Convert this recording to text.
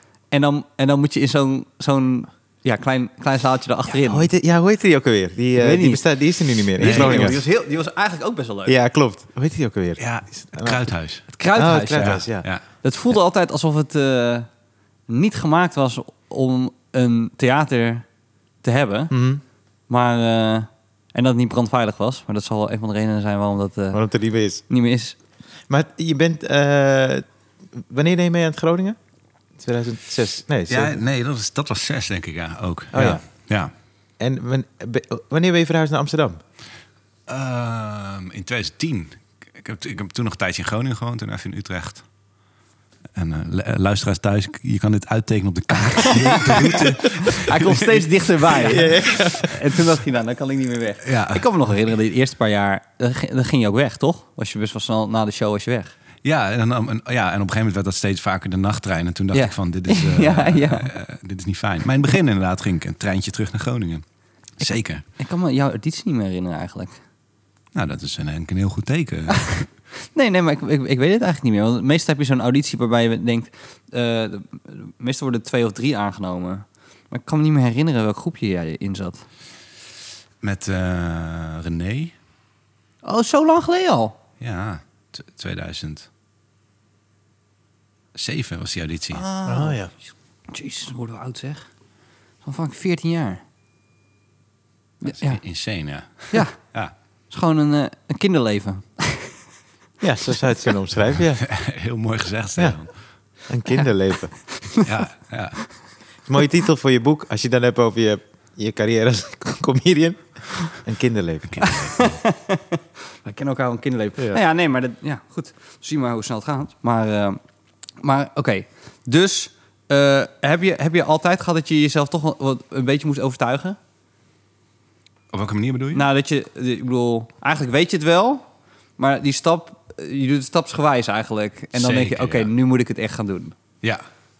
En dan, en dan moet je in zo'n zo'n ja, klein, klein zaaltje erachterin. Hoe heet die- ja, hoe heet die ook alweer? Die, eh, weet die, niet. bestaat, die is er nu niet meer. in Nee, Groningen. die, was heel, die was eigenlijk ook best wel leuk. Ja, klopt. Hoe heet die ook alweer? ja het Kruidhuis. Het Kruidhuis. Oh, het ja. Kruidhuis, ja. ja. Dat voelde altijd alsof het eh, niet gemaakt was om een theater te hebben. Mhm. Maar, eh, en dat het niet brandveilig was. Maar dat zal wel een van de redenen zijn waarom dat eh, Waarom het er niet meer is. niet meer is. Maar je bent... eh, wanneer deed je mee aan het Groningen? 2006. Nee, Ja, zeven. nee, dat was, dat was zes, denk ik, ja, ook. Oh, ja. ja. En wan- be- wanneer ben je verhuisd naar Amsterdam? Ehm, in 2010. Ik heb, ik heb toen nog een tijdje in Groningen gewoond, toen even in Utrecht. En eh, lu- eh, luisteraars thuis, k- je kan dit uittekenen op de kaart. Hij komt steeds dichterbij. En toen dacht hij, nou, dan kan ik niet meer weg. Ja. Ik kan me nog herinneren dat je de eerste paar jaar... Dan ging, dan ging je ook weg, toch? Was je best wel snel na de show was je weg. ja, en, dan, en, ja, en op een gegeven moment werd dat steeds vaker de nachttrein. En toen dacht Ja. ik van, dit is, eh, Ja, ja. eh, eh, dit is niet fijn. Maar in het begin inderdaad ging ik een treintje terug naar Groningen. Zeker. Ik kan me jouw auditie niet meer herinneren eigenlijk. Nou, dat is een, een heel goed teken. Nee, nee, maar ik, ik, ik weet het eigenlijk niet meer. Want meestal heb je zo'n auditie waarbij je denkt... eh, de- meestal worden twee of drie aangenomen. Maar ik kan me niet meer herinneren welk groepje jij in zat. Met eh, René. Oh, zo lang geleden al? Ja, t- 2007 was die auditie. Ah, Oh, Ah, ja. Jezus, worden we oud zeg. Van vaak 14 jaar. Dat is Ja, ja. Insane, ja. Ja, het Ja, is gewoon een, eh, een kinderleven. Ja, zo zou je het kunnen omschrijven, ja. heel mooi gezegd, Ja. Stefan. Een kinderleven. Ja. Ja, Mooie titel voor je boek. Als je het dan hebt over je, je carrière als comedian. Een kinderleven. Wij kennen elkaar van kinderleven. Ja. Nou ja, nee, maar dat, ja, goed. Zie maar hoe snel het gaat. Maar, eh, maar oké. Dus eh, heb, je, heb je altijd gehad dat je jezelf toch wel wat, een beetje moest overtuigen? Op welke manier bedoel je? Nou, dat je, eh, ik bedoel, eigenlijk weet je het wel, maar die stap, eh, je doet het stapsgewijs eigenlijk. En dan denk je, Zeker, oké, ja. nu moet ik het echt gaan doen. Ja,